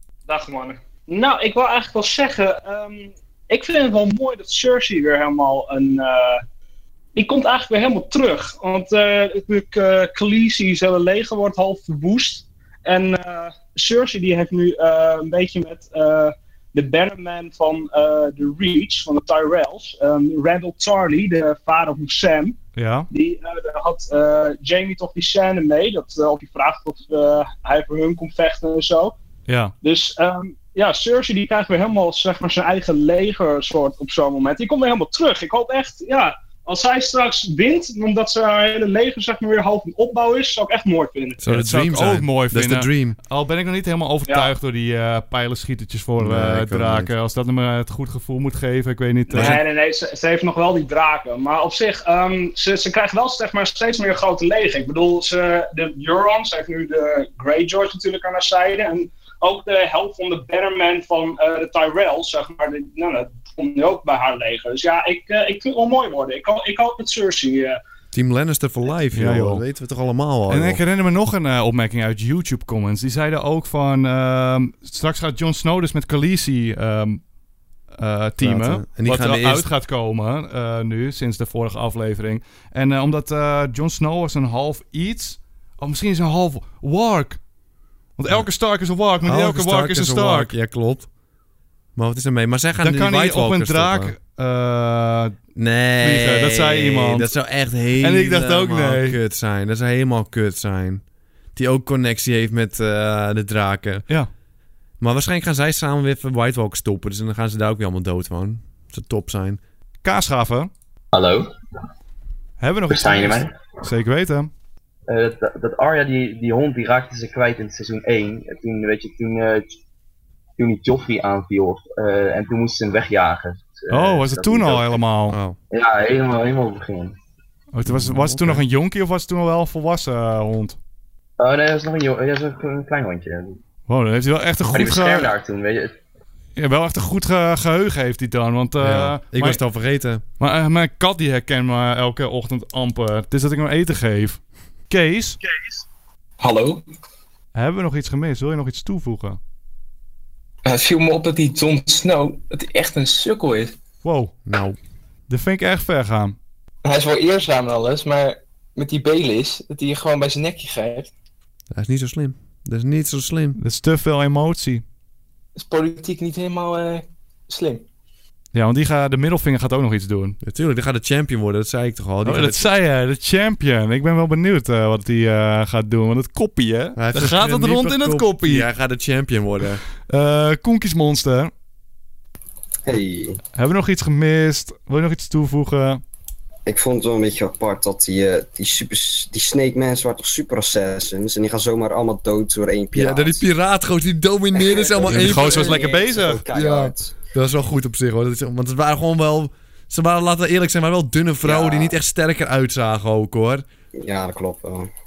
Dag mannen. Nou, ik wil eigenlijk wel zeggen, ehm, ik vind het wel mooi dat Cersei weer helemaal een... eh, die komt eigenlijk weer helemaal terug. Want eh natuurlijk, eh Khaleesi's hele leger wordt half verwoest. En eh, Cersei die heeft nu eh, een beetje met eh, de bannerman van eh de Reach, van de Tyrells, ehm, Randall Tarly, de vader van Sam. Ja. Die eh, daar had eh, Jamie toch die scène mee. Dat, eh, of die vraagt of eh, hij voor hun komt vechten en zo. Ja. Dus ehm, ja, Cersei die krijgt weer helemaal zeg maar, zijn eigen leger soort op zo'n moment. Die komt weer helemaal terug. Ik hoop echt, ja, als zij straks wint, omdat ze haar hele leger zeg maar, weer half in opbouw is, zou ik echt mooi vinden. Zou Ja, de dat zou dream ik ook zijn. mooi Dat is de vinden. dream. Al Oh, ben ik nog niet helemaal overtuigd door die eh pijlenschietertjes voor Nee, eh, ik ook draken. Als dat me het goed gevoel moet geven, ik weet niet. eh. Nee, nee, nee, ze, ze heeft nog wel die draken. Maar op zich, ehm, ze, ze krijgt wel zeg maar, steeds meer een grote leger. Ik bedoel, ze, de Euron, ze heeft nu de Greyjoy natuurlijk aan haar zijde. En ook de helft van de Bannerman van eh, de Tyrell, zeg maar. die- nou, dat komt nu ook bij haar leger. Dus ja, ik, eh, ik vind het wel mooi worden. Ik, ho- ik hoop dat Cersei... eh, Team Lannister for life, Ja, joh. joh. Dat weten we toch allemaal al. En Oh, joh. ik herinner me nog een eh, opmerking uit YouTube comments. Die zeiden ook van... ehm, straks gaat Jon Snow dus met Khaleesi ehm, eh, teamen. Praten. En die wat gaan er de eerste- uit gaat komen eh, nu, sinds de vorige aflevering. En eh, omdat eh Jon Snow was een half iets... Of misschien is hij een half wark. Want elke Stark is een wark, maar niet elke, Stark wark is een Stark. Stark. Ja, klopt. Maar wat is er mee? Maar zij gaan Dan die kan hij White op een Walkers draak... stoppen. eh, Nee. vliegen. Dat zei iemand. Dat zou echt helemaal dacht ook, nee. kut zijn. Dat zou helemaal kut zijn. Die ook connectie heeft met eh, de draken. Ja. Maar waarschijnlijk gaan zij samen weer voor White Walkers stoppen. Dus dan gaan ze daar ook weer allemaal dood van. Dat zou top zijn. Kaasgaven. Hallo, Hebben we nog iets? Verstaan jullie mij? Zeker weten. Eh, dat, dat Arya, die, die hond, die raakte ze kwijt in het seizoen 1. En Toen, weet je, toen, eh, toen die Joffrey aanviel. eh, en toen moesten ze hem wegjagen. Dus, eh, Oh, was het toen die- al helemaal? Oh. Ja, helemaal, helemaal op het begin. Oh, het was, was het toen Oké. nog een jonkie of was het toen al wel een volwassen eh, hond? Oh nee, dat is nog een, jo- dat is nog een klein hondje. Wow, dan heeft hij wel echt een Maar die goed, beschermde ge- haar toen, weet je. ja, wel echt een goed ge- geheugen heeft hij dan. Want eh, Ja, ik mijn, was het al vergeten. maar, eh, mijn kat die herkent me elke ochtend amper. Het is dat ik hem eten geef. Kees, Hallo. hebben we nog iets gemist? Wil je nog iets toevoegen? Eh, Het viel me op dat die Jon Snow dat hij echt een sukkel is. Wow, Nou, dat vind ik echt ver gaan. Hij is wel eerzaam en alles, maar met die Belis, dat hij je gewoon bij zijn nekje grijpt. dat is niet zo slim. Dat is niet zo slim. Dat is te veel emotie. Is politiek niet helemaal eh, slim. Ja, want die ga, de middelvinger gaat ook nog iets doen. Natuurlijk, die gaat de champion worden. Dat zei ik toch al. Die Oh, gaat dat de- zei hij, de champion. Ik ben wel benieuwd eh, wat hij eh, gaat doen. Want het koppie, hè? Hij heeft dus Dan een gaat het rond in het knippelkop- koppie. Ja, hij gaat de champion worden. Eh Koenkiesmonster. Hey, Hebben we nog iets gemist? Wil je nog iets toevoegen? ik vond het wel een beetje apart dat die, eh, die, super, die Snake Mensen waren toch super assassins en die gaan zomaar allemaal dood door één Ja, piraat. dat die piraat gewoon, die domineerde is allemaal Ja, één die gozer was voor één. lekker bezig. Keihard. Dat is wel goed op zich hoor. Dat is, want het waren gewoon wel. Ze waren, laten we eerlijk zijn, waren wel dunne vrouwen Ja. die niet echt sterker uitzagen ook hoor. Ja. dat klopt wel. En